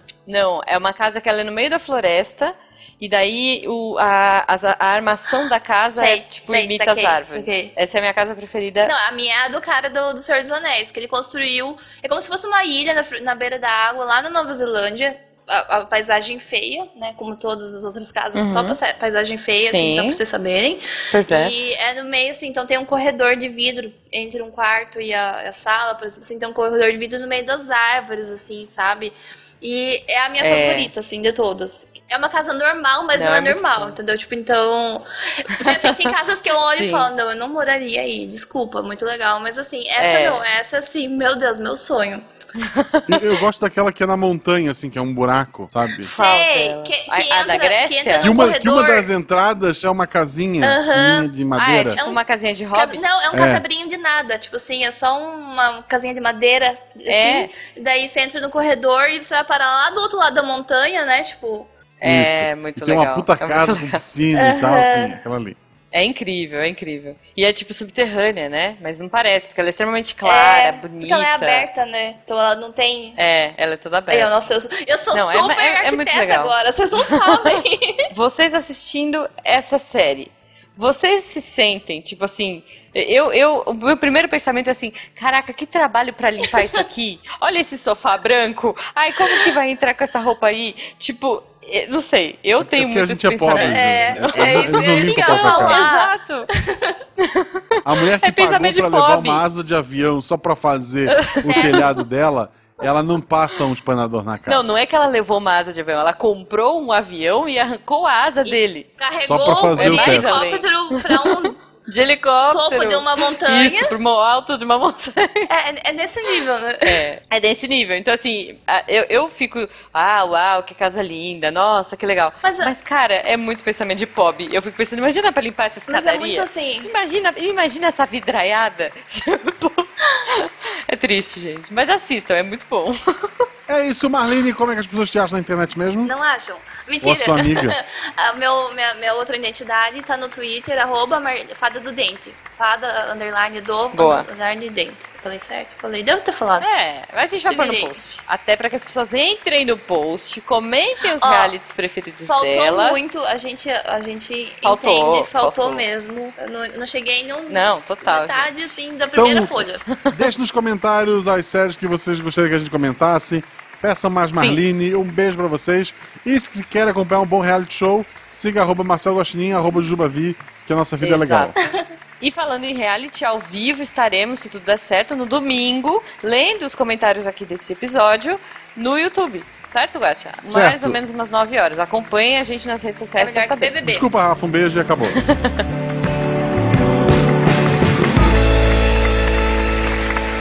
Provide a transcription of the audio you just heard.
Não, é uma casa que ela é no meio da floresta, e daí o- a, as- a armação da casa é Sei, tipo sei, imita saquei, as árvores. saquei. Essa é a minha casa preferida. Não, a minha é a do cara do, do Senhor dos Anéis, que ele construiu. É como se fosse uma ilha na, fr- na beira da água, lá na Nova Zelândia. A, a paisagem feia, né? Como todas as outras casas, Uhum. só passa- paisagem feia, assim, Sim. só pra vocês saberem. Pois é. E é no meio, assim, então tem um corredor de vidro entre um quarto e a, a sala, por exemplo, assim, tem um corredor de vidro no meio das árvores, assim, sabe? E é a minha É. favorita, assim, de todas. É uma casa normal, mas não, Não, é, é muito normal, bom. entendeu? Tipo, então. Porque assim, tem casas que eu olho e Sim. falo, não, eu não moraria aí, desculpa, muito legal. Mas assim, essa É. não, essa assim, meu Deus, meu sonho. E Eu gosto daquela que é na montanha, assim, que é um buraco, sabe? Qual Sei, delas? que, que A- a da entra, que Grécia? entra Que no uma, que uma corredor. das entradas é uma casinha Aham. pequenininha de Ah, é madeira. tipo um- uma casinha de Casa- hobbit? Não, é um É. casabrinho de nada. Tipo assim, é só uma casinha de madeira. É. Assim, Daí você entra no corredor e você vai parar lá do outro lado da montanha, né? Tipo, É, Isso. muito e tem uma legal. puta é muito casa legal. com piscina e tal, assim, aquela ali. É incrível, é incrível. E é tipo subterrânea, né? Mas não parece, porque ela é extremamente clara, é, bonita. Porque ela é aberta, né? Então ela não tem. É, ela é toda Eu, aberta. nossa, eu sou, eu sou Não, é- super é- é muito arquiteta legal. agora, vocês não sabem. Vocês assistindo essa série, vocês se sentem, tipo assim, eu, eu, o meu primeiro pensamento é assim, caraca, que trabalho pra limpar isso aqui. Olha esse sofá branco. Ai, como que vai entrar com essa roupa aí? Tipo, eh, não sei, eu É tenho porque a muito gente esse é pobre, pensamento. Júlia. É, é Eu isso- não é vim isso que com eu ia essa cara. falar. Exato. A mulher que pagou pra É pensamento de levar pobre. uma asa de avião só pra fazer o telhado dela, ela não passa um espanador na casa. Não, não é que ela levou uma asa de avião, ela comprou um avião e arrancou a asa dele. Carregou pra fazer um o teto. helicóptero pra um De helicóptero. topo de uma montanha. Isso, pro mo- alto de uma montanha. É, é nesse nível, né? É, é desse nível. Então, assim, a- eu, eu fico, ah, uau, que casa linda, nossa, que legal. Mas Mas, a- cara, é muito pensamento de pobre. Eu fico pensando, imagina pra limpar essa Mas é escadaria. muito assim. Imagina, imagina essa vidraiada. Tipo, é triste, gente. Mas assistam, é muito bom. É isso, Marlene, como é que as pessoas te acham na internet mesmo? Não acham? Ou Mentira. a sua amiga? Ah, meu, minha, minha outra identidade tá no Twitter, arroba Mar- Fada do Dente. Fada, underline do, Boa. underline dente. Falei certo? Falei, devo ter falado. É, mas a gente vai Se pôr no virem. post. Até pra que as pessoas entrem no post, comentem os Ó, realities preferidos Faltou delas. muito, a gente, a gente Faltou, entende, faltou, faltou. mesmo. Eu não, eu não cheguei nem um Não, tá. total. gente. metade, assim, da primeira Então, folha. Deixe nos comentários as séries que vocês gostariam que a gente comentasse. Peça mais Sim. Marlene, um beijo pra vocês. E se quer acompanhar um bom reality show, siga arroba Marcelo Gostinin, arroba Jujubavi, que a nossa vida é legal. Exato. E falando em reality, ao vivo estaremos, se tudo der certo, no domingo, lendo os comentários aqui desse episódio, no YouTube. Certo, Guaxa? Mais Certo. ou menos umas 9 horas. Acompanhe a gente nas redes É sociais melhor pra que saber. BBB. Desculpa, Rafa, um beijo e acabou.